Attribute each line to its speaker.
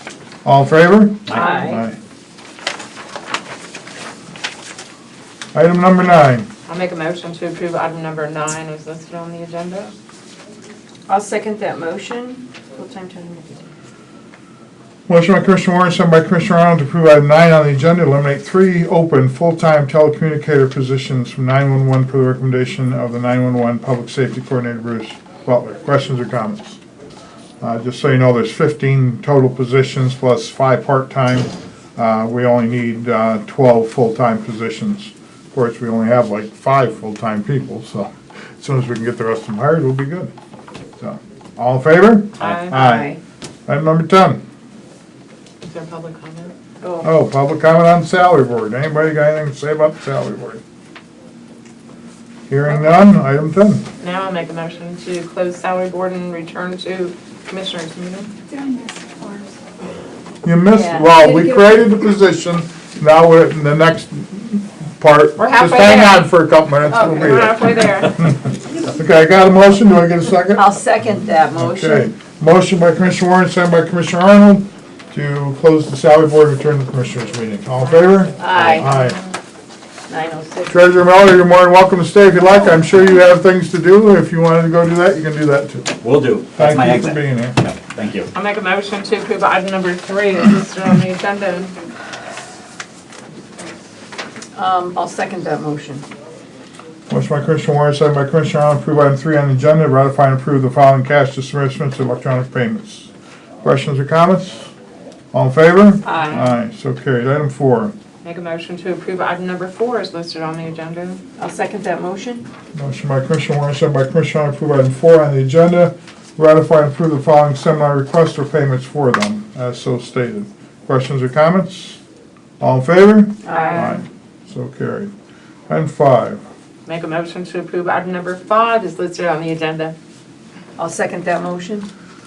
Speaker 1: All in favor?
Speaker 2: Aye.
Speaker 1: Aye. Item number nine,
Speaker 2: I'll make a motion to approve item number nine as listed on the agenda.
Speaker 3: I'll second that motion. Full-time town manager.
Speaker 1: motion by Commissioner Warren, sent by Commissioner Arnold to approve item nine on the agenda, eliminate three open full-time telecommunicator positions from 911 per the recommendation of the 911 Public Safety Coordinator Bruce Butler. Questions or comments? Uh, Just so you know, there's 15 total positions plus five part-time. Uh, We only need uh, 12 full-time positions. Of course, we only have like five full-time people, so as soon as we can get the rest of them hired, we'll be good. So, all in favor?
Speaker 2: Aye.
Speaker 1: Aye. Item number 10.
Speaker 2: Is there public comment?
Speaker 3: Oh,
Speaker 1: Oh, public comment on salary board. Anybody got anything to say about the salary board? Hearing none, item 10.
Speaker 2: Now I'll make a motion to close salary board and return to commissioners meeting.
Speaker 4: Did I miss ours?
Speaker 1: You missed,
Speaker 3: Yeah.
Speaker 1: well, we created the position, now we're in the next part.
Speaker 2: We're
Speaker 1: Just
Speaker 2: halfway
Speaker 1: hang
Speaker 2: there. Oh,
Speaker 1: on for a couple minutes,
Speaker 3: Oh,
Speaker 1: we'll
Speaker 2: We're
Speaker 1: be
Speaker 2: halfway there.
Speaker 1: there. Okay, I got a motion, do I get a second?
Speaker 3: I'll second that
Speaker 1: Okay,
Speaker 3: motion.
Speaker 1: motion by Commissioner Warren, second by Commissioner Arnold, to close the salary board and return to the commissioners meeting. All in favor?
Speaker 3: Aye,
Speaker 1: Aye.
Speaker 3: 906.
Speaker 1: Treasurer Miller, you're more than welcome to stay if you'd like. I'm sure you have things to do. If you wanted to go do that, you can do that too.
Speaker 5: Will do. That's my
Speaker 1: Thank you for
Speaker 5: exit.
Speaker 1: being here.
Speaker 5: Yeah, Thank you.
Speaker 2: I'll make a motion to approve item number three as listed on the agenda.
Speaker 3: Um, I'll second that motion.
Speaker 1: Motion by Commissioner Warren, second by Commissioner Arnold, approve item three on the agenda, ratify and approve the following cash disbursements and electronic payments. Questions or comments? All in favor?
Speaker 2: Aye.
Speaker 1: Aye, so carried. Item four,
Speaker 2: Make a motion to approve item number four as listed on the agenda.
Speaker 3: I'll second that motion.
Speaker 1: motion by Commissioner Warren, second by Commissioner Arnold, approve item four on the agenda, ratify and approve the following seminar requests or payments for them, as so stated. Questions or comments? All in favor? Aye, so carried. Item five,
Speaker 2: Make a motion to approve item number five as listed on the agenda.
Speaker 3: I'll second that motion.